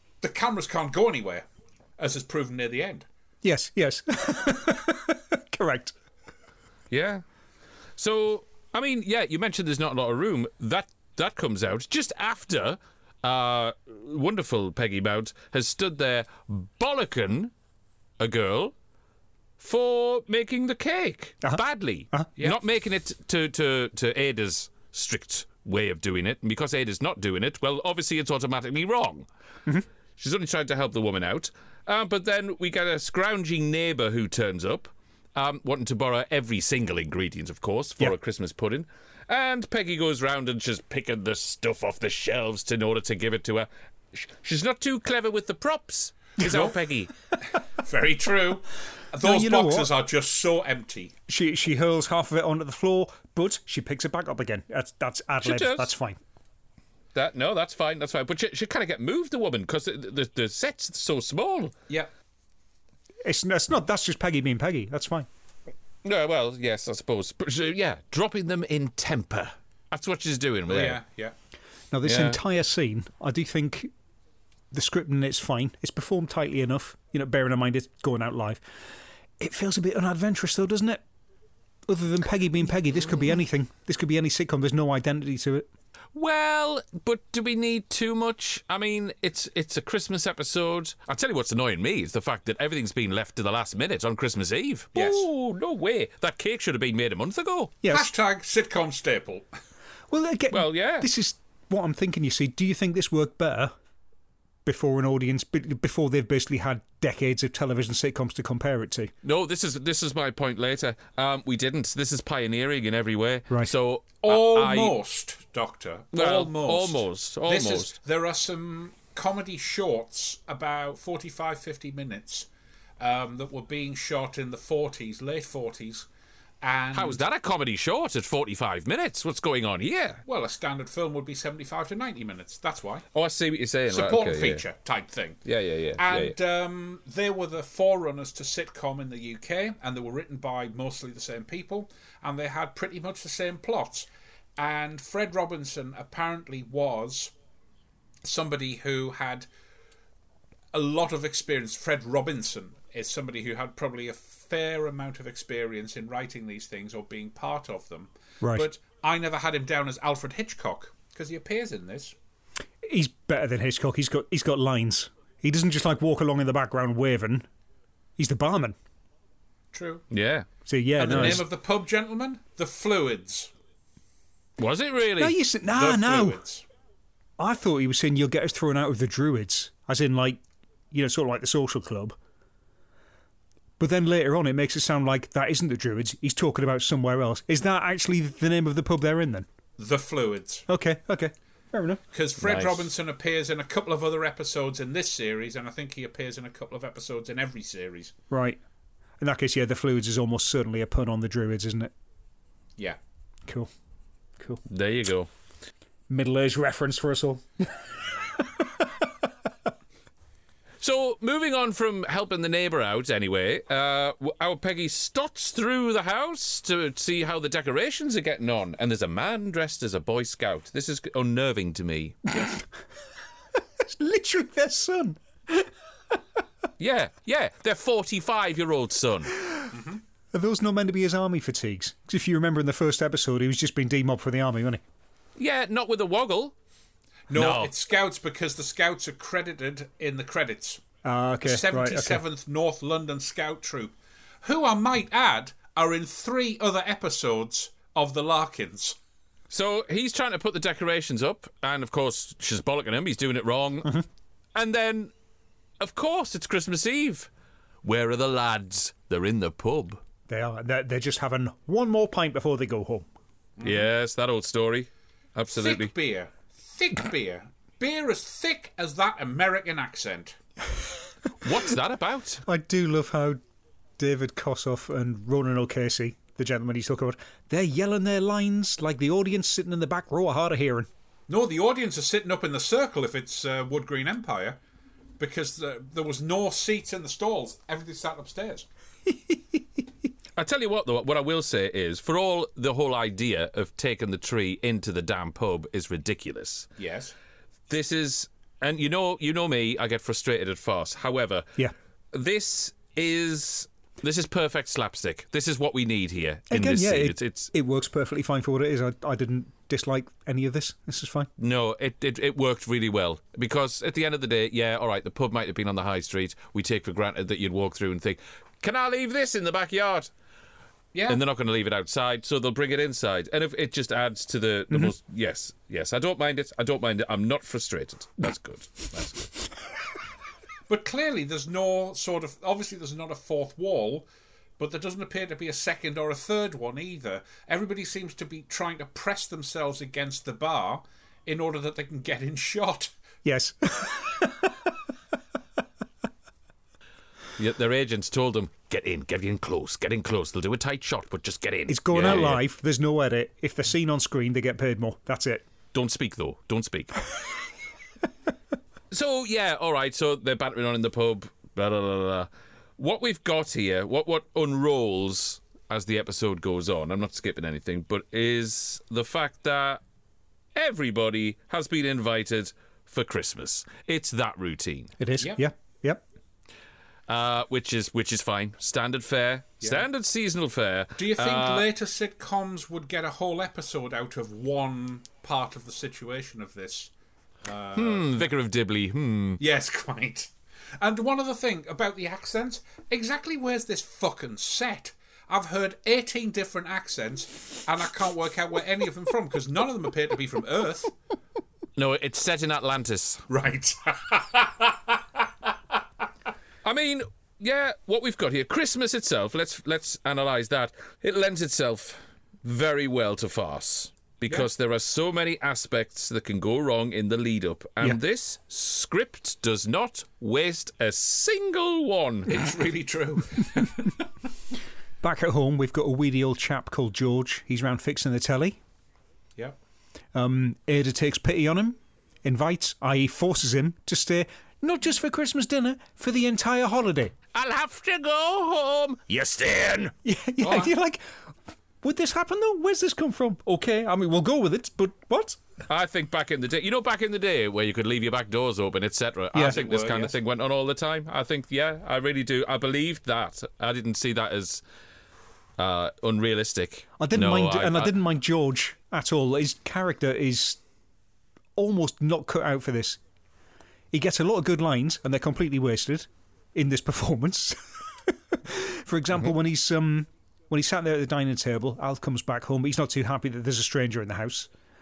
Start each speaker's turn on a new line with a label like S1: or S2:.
S1: the cameras can't go anywhere, as is proven near the end.
S2: Yes, yes. Correct.
S3: Yeah. So, I mean, yeah, you mentioned there's not a lot of room. That that comes out just after uh, wonderful Peggy Mount has stood there bollocking a girl for making the cake badly, not making it to to to Ada's strict way of doing it, and because Ada's not doing it, well, obviously it's automatically wrong. She's only trying to help the woman out. Uh, but then we get a scrounging neighbour who turns up, um, wanting to borrow every single ingredient, of course, for
S2: Yeah.
S3: a Christmas pudding. And Peggy goes round and she's picking the stuff off the shelves to- in order to give it to her. Sh- She's not too clever with the props, is our Peggy.
S1: Very true. Those
S2: you know
S1: boxes are just so empty.
S2: She she hurls half of it onto the floor, but she picks it back up again. That's that's ad lib.
S3: does.
S2: That's fine.
S3: That no, that's fine, that's fine. But she, she kind of get moved, the woman, because the, the the set's so small.
S1: Yep.
S2: It's, it's not. That's just Peggy being Peggy. That's fine.
S3: No, well, yes, I suppose. But she, yeah, dropping them in temper. That's what she's doing. With
S1: Yeah, yeah.
S2: Now, this
S3: Yeah.
S2: entire scene, I do think the script in it's fine. It's performed tightly enough, you know, bearing in mind it's going out live. It feels a bit unadventurous, though, doesn't it? Other than Peggy being Peggy, this could be anything. This could be any sitcom. There's no identity to it.
S3: Well, but do we need too much? I mean, it's it's a Christmas episode. I'll tell you what's annoying me is the fact that everything's been left to the last minute on Christmas Eve.
S1: Yes.
S3: Oh, no way. That cake should have been made a month ago.
S2: Yes.
S1: Hashtag sitcom staple.
S2: Well, again,
S3: Well, yeah.
S2: This is what I'm thinking. You see, do you think this worked better before an audience, be- before they've basically had decades of television sitcoms to compare it to?
S3: No, this is this is my point later. Um, we didn't. This is pioneering in every way.
S2: Right.
S3: So oh, I- I,
S1: Almost, Doctor.
S3: Well,
S1: almost.
S3: almost,
S1: This is,
S3: almost.
S1: there are some comedy shorts, about 45, 50 minutes, um, that were being shot in the 40s, late 40s. And
S3: how is that a comedy short at 45 minutes? What's going on here?
S1: Well, a standard film would be 75 to 90 minutes. That's why.
S3: Oh, I see what you're saying.
S1: Support feature type thing.
S3: Yeah, yeah, yeah. yeah,
S1: And Um, they were the forerunners to sitcom in the UK, and they were written by mostly the same people, and they had pretty much the same plots. And Fred Robinson apparently was somebody who had a lot of experience. Fred Robinson is somebody who had probably a fair amount of experience in writing these things or being part of them.
S2: Right.
S1: But I never had him down as Alfred Hitchcock because he appears in this.
S2: He's better than Hitchcock. He's got he's got lines. He doesn't just like walk along in the background waving. He's the barman.
S1: True.
S3: uh, yeah.
S2: So yeah,
S1: And
S2: no,
S1: the
S2: it's-
S1: name of the pub, gentlemen? The Fluids.
S3: Was it really?
S2: no, you said
S1: The
S2: no, Ah, no.
S1: Fluids.
S2: I thought he was saying you'll get us thrown out of the Druids, as in like, you know, sort of like the social club. But then later on, it makes it sound like that isn't the Druids. He's talking about somewhere else. Is that actually the name of the pub they're in then?
S1: The Fluids.
S2: Okay, okay, fair enough.
S1: Because Fred
S3: Nice.
S1: Robinson appears in a couple of other episodes in this series, and I think he appears in a couple of episodes in every series.
S2: Right. In that case, yeah, the fluids is almost certainly a pun on the Druids, isn't it?
S1: Yeah.
S2: Cool.
S3: There you go.
S2: Middle age reference for us all.
S3: So, moving on from helping the neighbour out, anyway, uh, w- our Peggy stots through the house to see how the decorations are getting on, and there's a man dressed as a Boy Scout. This is unnerving to me.
S2: It's literally their son.
S3: Yeah, yeah, their 45 year old son.
S2: Are those not meant to be his army fatigues? 'Cause if you remember in the first episode, he was just being demobbed for the army, wasn't he?
S3: Yeah, not with a woggle.
S1: No,
S3: No.
S1: it's Scouts because the Scouts are credited in the credits.
S2: Ah, okay. Right,
S1: Seventy
S2: okay.
S1: seventh North London Scout Troop, who I might add are in three other episodes of the Larkins.
S3: So he's trying to put the decorations up, and of course, she's bollocking him. He's doing it wrong. And then, of course, it's Christmas Eve. Where are the lads? They're in the pub.
S2: They are. They're, they're just having one more pint before they go home.
S3: Yes, that old story. Absolutely.
S1: Thick beer, thick beer, beer as thick as that American accent.
S3: What's that about?
S2: I do love how David Kossoff and Ronan O'Casey, the gentleman he's talking about, they're yelling their lines like the audience sitting in the back row are hard of hearing.
S1: No, the audience are sitting up in the circle if it's uh, Wood Green Empire, because the, there was no seats in the stalls. Everything sat upstairs.
S3: I tell you what, though, what I will say is, for all the whole idea of taking the tree into the damn pub is ridiculous.
S1: Yes.
S3: This is, and you know, you know me, I get frustrated at farce. However,
S2: Yeah.
S3: this is this is perfect slapstick. This is what we need here in
S2: Again,
S3: this
S2: yeah,
S3: scene.
S2: it,
S3: it's, it's
S2: it works perfectly fine for what it is. I, I didn't dislike any of this. This is fine.
S3: no, it, it it worked really well because at the end of the day, yeah, all right, the pub might have been on the high street. We take for granted that you'd walk through and think, "Can I leave this in the backyard?"
S1: Yeah.
S3: and they're not going to leave it outside, so they'll bring it inside. And if it just adds to the, the most, yes, yes, I don't mind it. I don't mind it. I'm not frustrated. That's good. That's good.
S1: But clearly, there's no sort of. Obviously, there's not a fourth wall, but there doesn't appear to be a second or a third one either. Everybody seems to be trying to press themselves against the bar in order that they can get in shot.
S2: Yes.
S3: Yeah, their agents told them, get in, get in close, get in close. They'll do a tight shot, but just get in.
S2: It's going
S3: Yeah,
S2: out
S3: yeah, yeah.
S2: live. There's no edit. If they're seen on screen, they get paid more. That's it.
S3: Don't speak though. Don't speak. so yeah, all right. So they're bantering on in the pub. Blah, blah, blah, blah. What we've got here, what what unrolls as the episode goes on. I'm not skipping anything, but is the fact that everybody has been invited for Christmas. It's that routine.
S2: It is.
S1: Yep.
S2: Yeah. Yep.
S3: uh, which is which is fine. Standard fare, standard seasonal fare.
S1: Do you think later sitcoms would get a whole episode out of one part of the situation of this?
S3: Hmm, Vicar of Dibley. Hmm.
S1: Yes, quite. And one other thing about the accents exactly where's this fucking set? I've heard 18 different accents, and I can't work out where any of them from because none of them appear to be from Earth.
S3: No, it's set in Atlantis.
S1: Right.
S3: I mean, yeah, what we've got here, Christmas itself. Let's let's analyze that. It lends itself very well to farce because there are so many aspects that can go wrong in the lead up, and this script does not waste a single one.
S1: it's really true.
S2: Back at home, we've got a weedy old chap called George. He's round fixing the telly.
S1: Yep.
S2: Ada takes pity on him, invites, i.e., forces him to stay not just for Christmas dinner, for the entire holiday.
S3: I'll have to go home. You stay in.
S2: Yeah, yeah, you're like, would this happen though? Where's this come from? Okay, I mean, we'll go with it, but what?
S3: I think back in the day, you know, back in the day where you could leave your back doors open, etc. I
S2: Yeah.
S3: think this
S1: Were,
S3: kind of
S1: yes.
S3: thing went on all the time. I think, yeah, I really do. I believed that. I didn't see that as uh, unrealistic.
S2: I didn't
S3: No,
S2: mind, and I,
S3: I-
S2: didn't mind George at all. His character is almost not cut out for this. He gets a lot of good lines, and they're completely wasted in this performance. for example, when he's um, when he's sat there at the dining table, Alf comes back home. He's not too happy that there's a stranger in the house.